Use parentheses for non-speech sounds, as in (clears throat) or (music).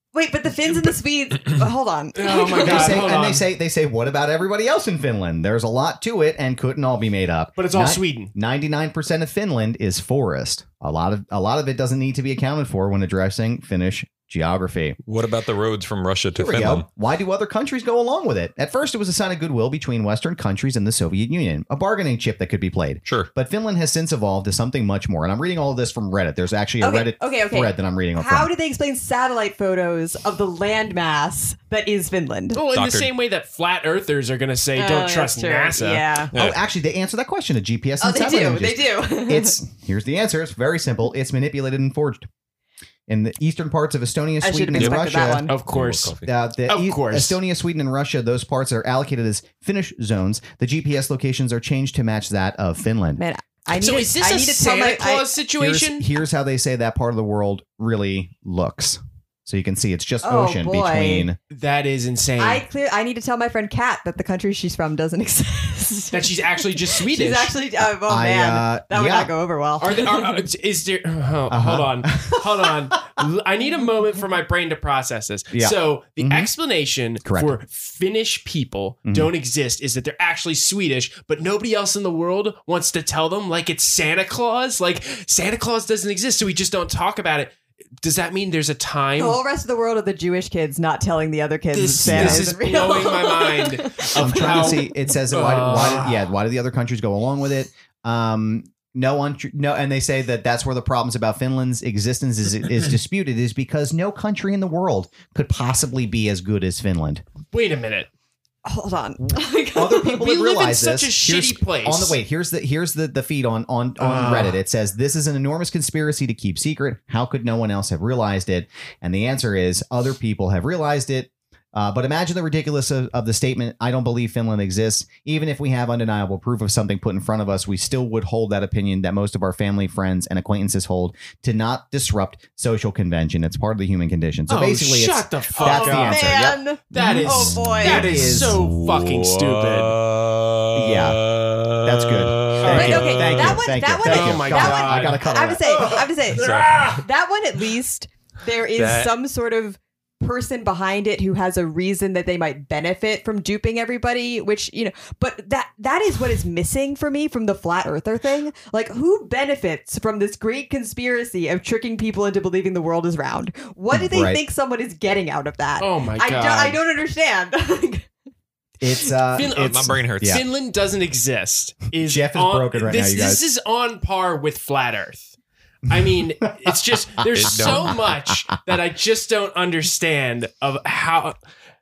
Wait, but the Finns and the Swedes. oh, hold on. (clears throat) oh my They god, say- hold and on. they say they say, what about everybody else in Finland? There's a lot to it, and couldn't all be made up. but it's all Ni- Sweden. 99% of Finland is forest. A lot of a lot of it doesn't need to be accounted for when addressing Finnish geography. What about the roads from Russia to Here we Finland? go. Why do other countries go along with it? At first, it was a sign of goodwill between Western countries and the Soviet Union, a bargaining chip that could be played. Sure. But Finland has since evolved to something much more. And I'm reading all of this from Reddit. There's actually a Okay, Reddit okay, okay. thread that I'm reading. How from. did they explain satellite photos of the landmass that is Finland? Well, in Doctor- the same way that flat earthers are going to say, Oh, "Don't that's trust true. NASA." Yeah. Oh, actually, they answer that question at GPS. Oh, and they satellite do. images. They do. (laughs) it's here's the answer. It's very simple. It's manipulated and forged. In the eastern parts of Estonia, I should Sweden, have and expected Russia, that one. Of course. Uh, the Of E- course. Estonia, Sweden, and Russia, those parts are allocated as Finnish zones. The GPS locations are changed to match that of Finland. Man, I need. So to- is this I a need to tell my, Santa I- Claus situation? Here's, here's how they say that part of the world really looks. So you can see it's just Oh, ocean boy. between. That is insane. I clear. I need to tell my friend Kat that the country she's from doesn't (laughs) exist. that she's actually just Swedish. (laughs) She's actually. Oh, oh I, man, uh, that would yeah. not go over well. Are (laughs) there, are, are- is there? oh, Hold Uh-huh. on, (laughs) hold on. L- I need a moment for my brain to process this. Yeah. So the Mhm. explanation Correct. for Finnish people Mhm. don't exist is that they're actually Swedish, but nobody else in the world wants to tell them like it's Santa Claus. Like Santa Claus doesn't exist, so we just don't talk about it. Does that mean there's a time? (laughs) the whole rest of the world of the Jewish kids not telling the other kids This, that Oh, Santa this is isn't real. blowing (laughs) my mind. I'm of trying how- to see. It says that why, why Uh. yeah why do the other countries go along with it? Um, no one no, and they say that that's where the problems about Finland's existence is is disputed is because no country in the world could possibly be as good as Finland. Wait a minute. Hold on. other people (laughs) We have live in realized such this. a Here's- shitty place. On the wait, here's the here's the the feed on on on Ah. Reddit. It says this is an enormous conspiracy to keep secret. How could no one else have realized it? And the answer is other people have realized it. Uh, but imagine the ridiculous of, of the statement. I don't believe Finland exists. Even if we have undeniable proof of something put in front of us, we still would hold that opinion that most of our family, friends, and acquaintances hold to not disrupt social convention. It's part of the human condition. So oh, basically, shut it's the fuck that's up. the answer. Yep. Mm-hmm. Man. That is Oh boy. that is, Is so fucking stupid. yeah, that's Uh, good. Thank Wait, you. okay, Thank that you. one- Thank that you. one- Thank you. Oh my Got it. God. I gotta cut I have to say, I have (laughs) to say, that one at least there is That- some sort of person behind it who has a reason that they might benefit from duping everybody which you know but that that is what is missing for me from the flat earther thing like who benefits from this great conspiracy of tricking people into believing the world is round what do they Right. think someone is getting out of that Oh my I, god. don't, I don't understand (laughs) It's uh, Fin- it's, my brain hurts. Yeah. Finland doesn't exist. Is Jeff is on- broken right now, this, you guys. This is on par with flat Earth. I mean, it's just there's so much that I just don't understand of how.